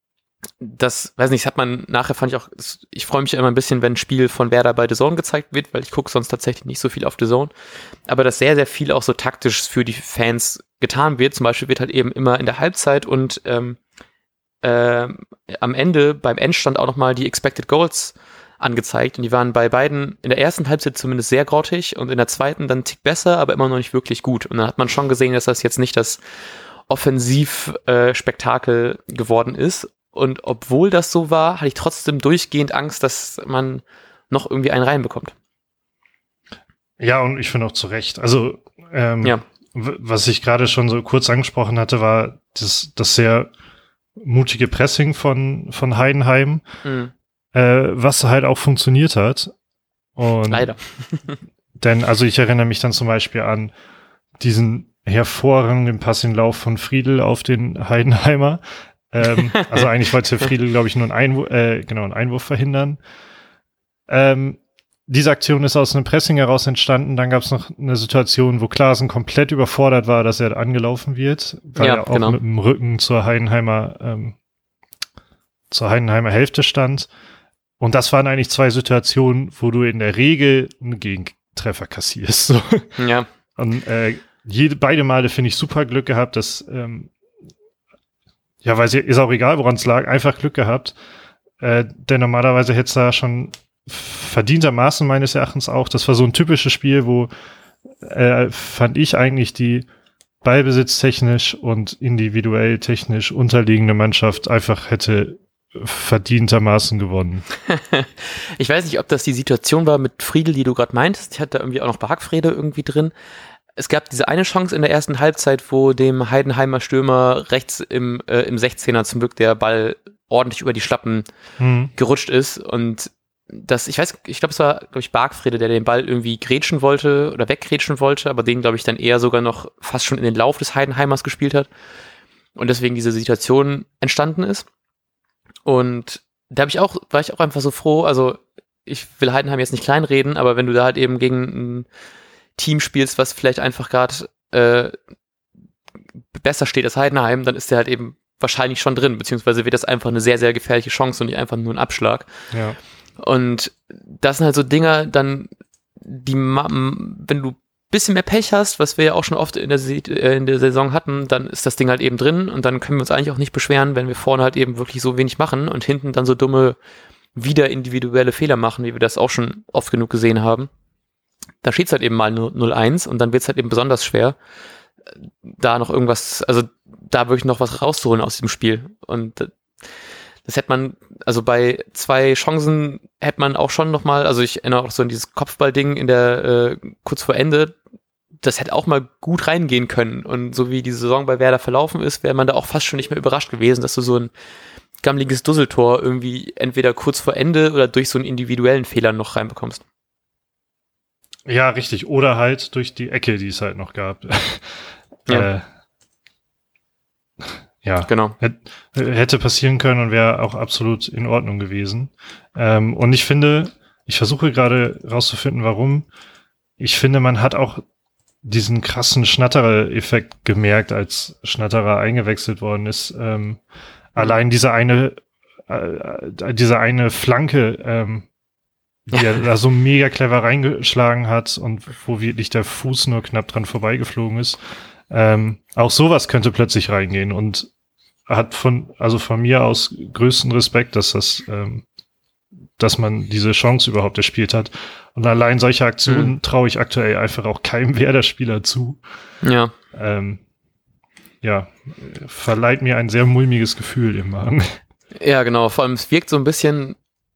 das, weiß nicht, das hat man nachher fand ich auch, ich freue mich immer ein bisschen, wenn ein Spiel von Werder bei The Zone gezeigt wird, weil ich gucke sonst tatsächlich nicht so viel auf The Zone. Aber dass sehr, sehr viel auch so taktisch für die Fans getan wird. Zum Beispiel wird halt eben immer in der Halbzeit und ähm, äh, am Ende beim Endstand auch nochmal die Expected Goals angezeigt und die waren bei beiden in der ersten Halbzeit zumindest sehr grottig und in der zweiten dann einen Tick besser, aber immer noch nicht wirklich gut. Und dann hat man schon gesehen, dass das jetzt nicht das Offensivspektakel äh, geworden ist. Und obwohl das so war, hatte ich trotzdem durchgehend Angst, dass man noch irgendwie einen reinbekommt. Ja, und ich finde auch zu Recht. Also, ähm, ja. was ich gerade schon so kurz angesprochen hatte, war das, das sehr mutige Pressing von, von Heidenheim, mhm. äh, was halt auch funktioniert hat. Und Leider. denn, also ich erinnere mich dann zum Beispiel an diesen hervorragenden Pass in Lauf von Friedel auf den Heidenheimer. Ähm, also eigentlich wollte Friedel, glaube ich, nur einen Einwurf, äh, genau, einen Einwurf verhindern. Ähm, diese Aktion ist aus einem Pressing heraus entstanden. Dann gab es noch eine Situation, wo Klaasen komplett überfordert war, dass er angelaufen wird, weil ja, er auch genau. mit dem Rücken zur Heidenheimer, ähm, zur Heidenheimer Hälfte stand. Und das waren eigentlich zwei Situationen, wo du in der Regel einen Gegentreffer kassierst. So. Ja. Und äh, jede, beide Male finde ich super Glück gehabt, dass ähm, ja, weil sie ist auch egal, woran es lag, einfach Glück gehabt. Äh, denn normalerweise hätte es da schon verdientermaßen meines Erachtens auch. Das war so ein typisches Spiel, wo äh, fand ich eigentlich die ballbesitztechnisch und individuell technisch unterliegende Mannschaft einfach hätte verdientermaßen gewonnen. ich weiß nicht, ob das die Situation war mit Friedel, die du gerade meintest. Ich hatte irgendwie auch noch Barkfrede irgendwie drin. Es gab diese eine Chance in der ersten Halbzeit, wo dem Heidenheimer Stürmer rechts im, äh, im 16er zum Glück der Ball ordentlich über die Schlappen mhm. gerutscht ist und das, ich weiß, ich glaube, es war, glaube ich, Bargfrede, der den Ball irgendwie grätschen wollte oder weggrätschen wollte, aber den, glaube ich, dann eher sogar noch fast schon in den Lauf des Heidenheimers gespielt hat. Und deswegen diese Situation entstanden ist. Und da habe ich auch, war ich auch einfach so froh, also ich will Heidenheim jetzt nicht kleinreden, aber wenn du da halt eben gegen ein Team spielst, was vielleicht einfach gerade äh, besser steht als Heidenheim, dann ist der halt eben wahrscheinlich schon drin, beziehungsweise wird das einfach eine sehr, sehr gefährliche Chance und nicht einfach nur ein Abschlag. Ja. Und das sind halt so Dinger, dann, die, wenn du bisschen mehr Pech hast, was wir ja auch schon oft in der, äh, in der Saison hatten, dann ist das Ding halt eben drin und dann können wir uns eigentlich auch nicht beschweren, wenn wir vorne halt eben wirklich so wenig machen und hinten dann so dumme, wieder individuelle Fehler machen, wie wir das auch schon oft genug gesehen haben. Da steht es halt eben mal 0-1 und dann wird es halt eben besonders schwer, da noch irgendwas, also da wirklich noch was rauszuholen aus diesem Spiel. Und Das hätte man, also bei zwei Chancen hätte man auch schon nochmal, also ich erinnere auch so an dieses Kopfballding in der, äh, kurz vor Ende, das hätte auch mal gut reingehen können. Und so wie die Saison bei Werder verlaufen ist, wäre man da auch fast schon nicht mehr überrascht gewesen, dass du so ein gammeliges Dusseltor irgendwie entweder kurz vor Ende oder durch so einen individuellen Fehler noch reinbekommst. Ja, richtig. Oder halt durch die Ecke, die es halt noch gab. Ja. Äh, ja, genau. Hätte passieren können und wäre auch absolut in Ordnung gewesen. Ähm, und ich finde, ich versuche gerade rauszufinden, warum. Ich finde, man hat auch diesen krassen Schnatterer-Effekt gemerkt, als Schnatterer eingewechselt worden ist. Ähm, allein diese eine, äh, diese eine Flanke, ähm, die er da so mega clever reingeschlagen hat und wo wirklich der Fuß nur knapp dran vorbeigeflogen ist. Ähm, auch sowas könnte plötzlich reingehen und hat von, also von mir aus größten Respekt, dass das, ähm, dass man diese Chance überhaupt erspielt hat. Und allein solche Aktionen mhm. traue ich aktuell einfach auch keinem Werder-Spieler zu. Ja. Ähm, ja, verleiht mir ein sehr mulmiges Gefühl im Magen. Ja, genau. Vor allem, es wirkt so ein bisschen